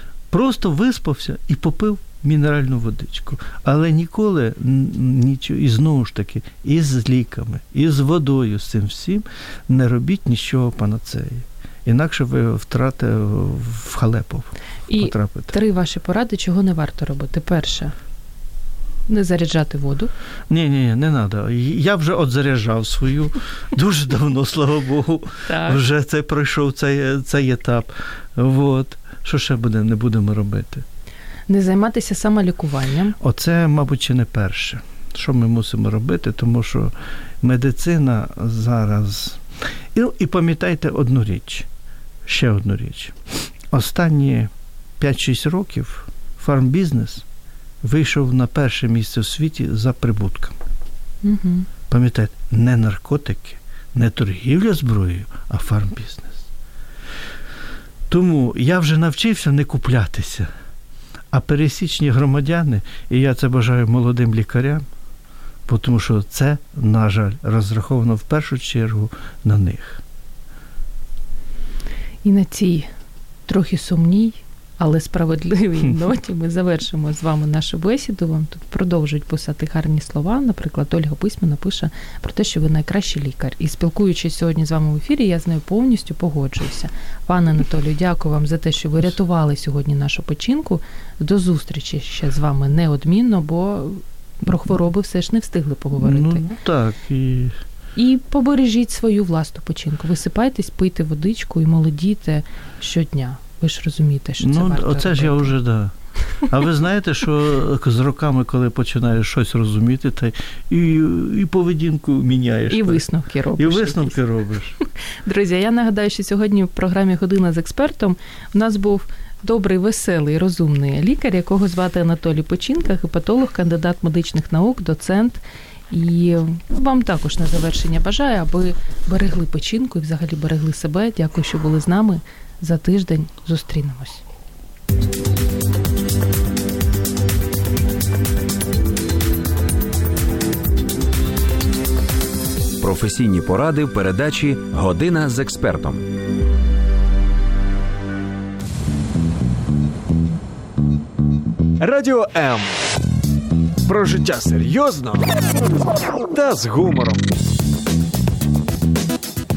просто виспався і попив мінеральну водичку. Але ніколи нічого, і знову ж таки, і з ліками, і з водою, з цим всім, не робіть нічого панацеї. Інакше ви втратите в халепу і потрапите. три ваші поради, чого не варто робити. Перше, не заряджати воду. Ні, ні, не треба. Я вже от заряджав свою дуже давно, слава Богу. Так. Вже це пройшов цей, цей етап. От. Що ще буде, не будемо робити? Не займатися самолікуванням. Оце, мабуть, чи не перше, що ми мусимо робити, тому що медицина зараз. І, і пам'ятайте одну річ, ще одну річ. Останні 5-6 років фармбізнес вийшов на перше місце в світі за прибутками. Угу. Пам'ятайте, не наркотики, не торгівля зброєю, а фармбізнес. Тому я вже навчився не куплятися. А пересічні громадяни, і я це бажаю молодим лікарям, тому що це, на жаль, розраховано в першу чергу на них. І на цій трохи сумній, але справедливій ноті ми завершимо з вами нашу бесіду. Вам тут продовжують писати гарні слова. Наприклад, Ольга Письмена пише про те, що ви найкращий лікар. І спілкуючись сьогодні з вами в ефірі, я з нею повністю погоджуюся. Пане Анатолію, дякую вам за те, що ви рятували сьогодні нашу печінку. До зустрічі ще з вами неодмінно, бо про хвороби все ж не встигли поговорити. Ну так і. І побережіть свою власну печінку. Висипайтесь, пийте водичку і молодійте щодня. Ви ж розумієте, що це ну, варто оце робити. ж я вже да. А ви знаєте, що з роками, коли починаєш щось розуміти, та і, і поведінку міняєш. І так. висновки робиш. І висновки якісь. робиш. Друзі, я нагадаю, що сьогодні в програмі Година з експертом у нас був добрий, веселий, розумний лікар, якого звати Анатолій Печінка, гепатолог, кандидат медичних наук, доцент. І вам також на завершення бажаю, аби берегли печінку і взагалі берегли себе. Дякую, що були з нами. За тиждень зустрінемось. Професійні поради в передачі Година з експертом. Радіо М. Про життя серйозно та з гумором.